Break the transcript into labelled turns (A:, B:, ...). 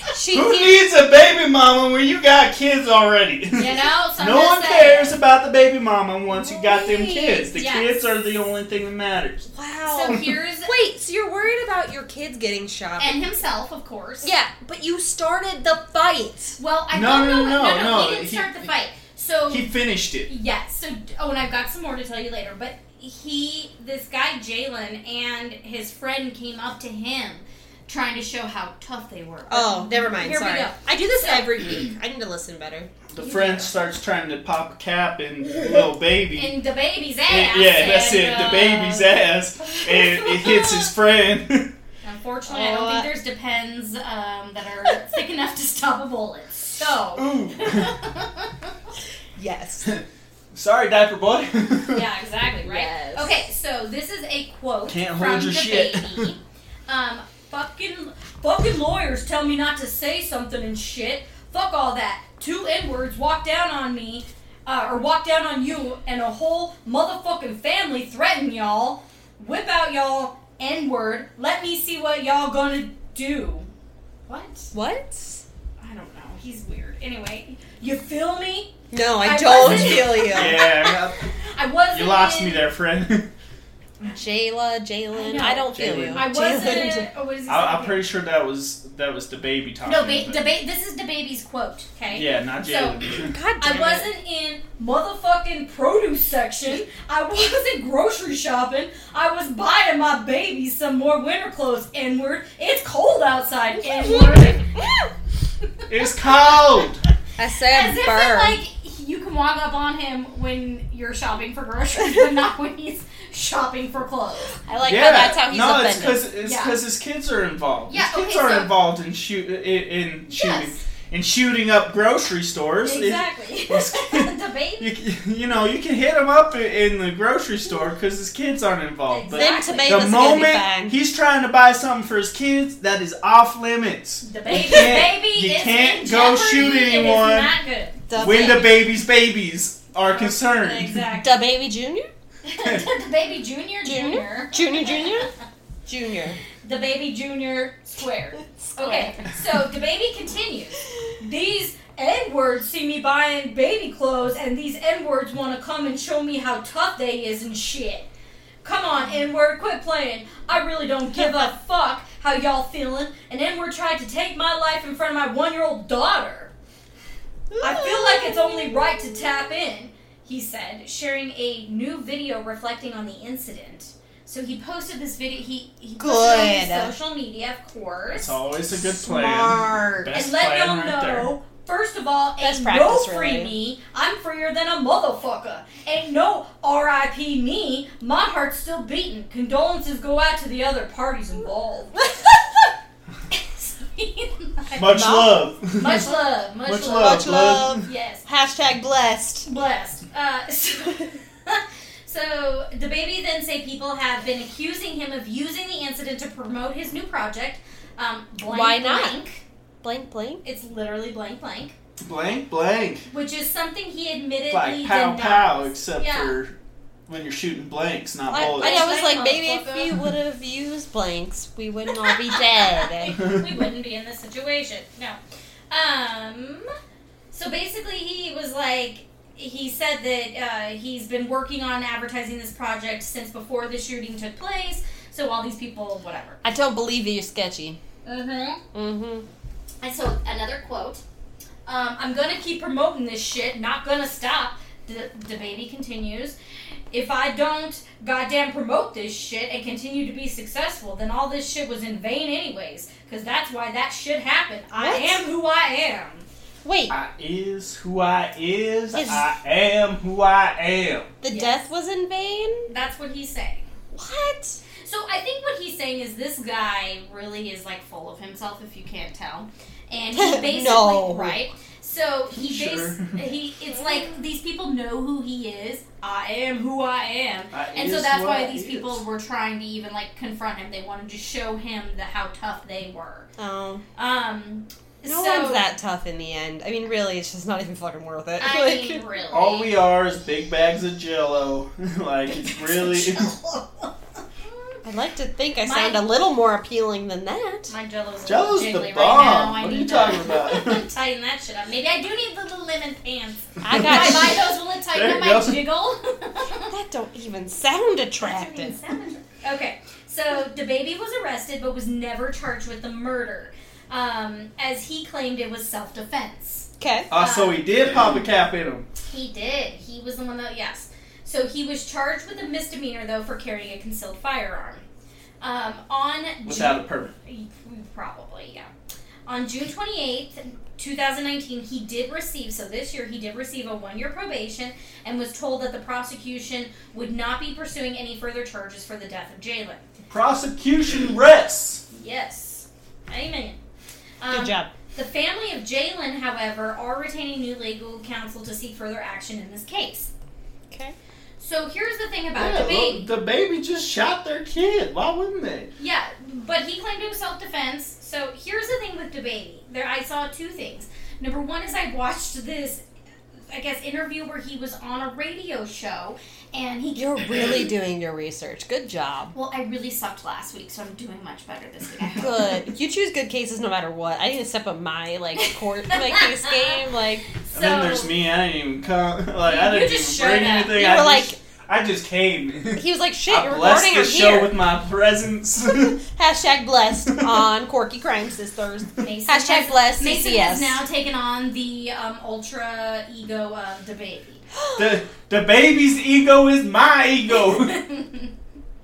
A: She
B: Who
A: he-
B: needs a baby mama when you got kids already?
C: You know, so I'm
B: no
C: just
B: one
C: saying.
B: cares about the baby mama once you got them
A: Right,
B: kids. The
C: yes.
B: kids are the only thing that matters.
A: Wow.
C: So here's
A: Wait, so you're worried about your kids getting shot?
C: and himself, of course.
A: yeah, but you started the fight.
C: Well, I
B: No,
C: don't
B: no,
C: know.
B: no,
C: no,
B: no,
C: He didn't
B: he-
C: start the fight. So
B: He finished it.
C: yes. So oh, and I've got some more to tell you later. But he, this guy Jalen, and his friend came up to him, trying to show how tough they were.
A: Oh, never mind.
C: Here we
A: sorry.
C: go.
A: I do this
C: So-
A: every week. I need to listen better.
B: The friend starts trying to pop a cap in the little baby.
C: And the baby's
B: And-
C: ass.
B: yeah, that's
C: and,
B: it. The
C: uh,
B: baby's ass, and it hits his friend.
C: Unfortunately, I
A: Oh,
C: don't
A: I-
C: think there's depends um, that are thick enough to stop a bullet. So.
B: Ooh,
A: Oh. Yes.
B: sorry, diaper boy.
C: Yeah, exactly, right?
A: Yes.
C: Okay, so this is a quote
B: Can't
C: from
B: hold your
C: the
B: shit.
C: baby. Um, fucking, fucking lawyers tell me not to say something and shit. Fuck all that. Two N-words walk down on me, uh, or walk down on you, and a whole motherfucking family threaten y'all. Whip out y'all N-word. Let me see what y'all gonna do. What?
A: what?
C: I don't know. He's weird. Anyway, you feel me?
A: No, I,
C: I
A: don't
C: wasn't-
A: feel you.
B: yeah,
C: I wasn't.
B: you lost
C: in-
B: me there, friend.
A: Jayla, Jalen,
C: I know.
A: I, don't feel
B: Jalen.
A: you.
C: I wasn't. Or what is
B: I, I'm pretty sure that was that was the baby talking.
C: No, ba-
B: but-
C: debate. This is the baby's quote. Okay.
B: Yeah, not
C: So-
B: Jalen.
A: God damn
C: I wasn't in motherfucking produce section. I wasn't grocery shopping. I was buying my baby some more winter clothes. N-word. It's cold outside. N-word.
B: it's cold.
A: it. I said
C: As if
A: burn.
C: it, like you can walk up on him when you're shopping for groceries, but not when he's shopping for clothes.
A: I like
B: yeah,
A: how that's how he's
B: no, it's
A: offended.
B: because it's
C: Yeah.
B: because his kids are involved.
C: Yeah,
B: his kids
C: okay,
B: are
C: so-
B: involved in shoot in, in shooting
C: Yes.
B: in shooting up grocery stores. It-
C: Exactly.
B: it's-
C: the baby.
B: You, c- you know, you can hit him up i- in the grocery store because his kids aren't involved. But
A: Them
C: Exactly.
A: tomatoes
B: the
A: are gonna be
B: moment
A: fine.
B: he's trying to buy something for his kids, that is off limits.
C: The baby.
B: You can't-
C: baby
B: you
C: is
B: can't
C: in
B: go
C: jeopardy.
B: shoot
C: It is
B: anyone.
C: not good.
A: The
B: When the
A: baby,
B: baby's babies are concerned.
C: Exactly.
A: the baby junior,
C: the baby junior,
A: junior,
C: junior,
A: junior, junior, junior.
C: the baby junior squared. Okay, so the baby continues. These N words see me buying baby clothes, and these N words want to come and show me how tough they is and shit. Come on, N word, quit playing. I really don't give a fuck how y'all feeling. And N word tried to take my life in front of my one year old daughter. I feel like it's only right to tap in, he said, sharing a new video reflecting on the incident. So he posted this video. He, he posted it on
A: Good.
C: his social media, of course.
B: It's always a good plan.
A: Smart.
B: Best
C: and let
B: plan
C: y'all
B: right there.
C: know. First of all,
A: Best
C: ain't
A: practice,
C: no free
A: really.
C: me. I'm freer than a motherfucker. Ain't no R.I.P. me. My heart's still beating. Condolences go out to the other parties involved.
B: Much
A: Mom?
B: love.
C: much love, much,
B: Much
C: love.
A: Much love.
C: Yes,
A: Hashtag blessed.
C: blessed. Uh, so, so the baby then say people have been accusing him of using the incident to promote his new project. Um, blank,
A: Why not?
C: Blank.
A: Blank, blank.
C: It's literally blank blank.
B: Blank, blank.
C: which is something he admittedly
B: Like pow
C: denies.
B: pow, except
C: Yeah.
B: for when you're shooting blanks, not
A: I,
B: bullets.
A: I was like,
C: Blank,
A: maybe if
C: motherfucker.
A: we would have used blanks, we would not be dead.
C: we wouldn't be in this situation. No. Um. So basically, he was like, he said that uh, he's been working on advertising this project since before the shooting took place. So all these people, whatever.
A: I don't believe that you're sketchy.
C: Mm-hmm.
A: Mm-hmm.
C: And so another quote Um, I'm gonna keep promoting this shit. Not gonna stop. The, the baby continues. If I don't goddamn promote this shit and continue to be successful, then all this shit was in vain, anyways. Because that's why that shit happened. I
A: What?
C: am who I am.
A: Wait,
B: I is who I is.
A: Is-
B: I am who I am.
A: the
C: Yes.
A: death was in vain?
C: That's what he's saying.
A: What?
C: So I think what he's saying is this guy really is like full of himself, if you can't tell, and he basically
A: No.
C: right. So he
B: Sure.
C: bas- he it's like these people know who he is. I am who I am,
B: I
C: and so
B: is
C: that's
B: who
C: why
B: I
C: these
B: is.
C: people were trying to even like confront him. They wanted to show him the how tough they were.
A: Oh.
C: Um,
A: No
C: so-
A: one's that tough in the end. I mean, really, it's just not even fucking worth it.
C: I
A: Like-
C: mean, really.
B: All we are is big bags of Jello. like it's really.
A: I'd like to think I
C: My-
A: sound a little more appealing than that.
C: My Jello's, a
B: Jello's
C: little
B: the
C: jiggly
B: bomb.
C: Right now. I
B: What are
C: need
B: you
C: to-
B: talking about?
C: tighten that shit up. Maybe I do need the little lemon pants.
A: I
C: If I
A: got
C: buy those, will it tighten up
B: There you
C: my
B: go.
C: jiggle?
A: that don't even sound
C: Doesn't
A: attractive.
C: sound attractive. okay, so the baby was arrested but was never charged with the murder, um, as he claimed it was self defense.
A: Okay.
B: Ah, so he did pop a cap in him.
C: He did. He was the one that yes. So he was charged with a misdemeanor though for carrying a concealed firearm. Um, on
B: Without a permit.
C: Ju- probably yeah. On June 28th, 2019, he did receive, so this year he did receive a one year probation and was told that the prosecution would not be pursuing any further charges for the death of Jalen.
B: Prosecution rests.
C: Yes. Amen. Um,
A: Good job.
C: The family of Jalen, however, are retaining new legal counsel to seek further action in this case.
A: Okay.
C: So here's the thing about
B: Yeah,
C: the baby.
B: look, the baby just shot their kid. Why wouldn't they?
C: Yeah, but he claimed it was self defense. So here's the thing with DeBaby. There, I saw two things. Number one is I watched this, I guess, interview where he was on a radio show, and he.
A: You're really doing your research. Good job.
C: Well, I really sucked last week, so I'm doing much better this week. I hope.
A: Good. You choose good cases no matter what. I need to step up my like court my case game. Like
C: So,
B: And then there's me. I didn't even come. Like I
C: You
B: didn't
C: just
B: even bring
C: showed up.
B: anything.
A: You
B: I
A: were
B: just,
A: like-
B: I just came.
A: he was like, "Shit,
B: I
A: you're
B: blessed
A: recording. I'm
B: this show
A: here."
B: with my presence.
A: Hashtag blessed on Corky Crimes this Thursday.
C: Mason
A: Hashtag
C: has,
A: blessed
C: Mason
A: CCS.
C: has now taken on the um, ultra ego of DeBaby.
B: the the baby's ego is my ego.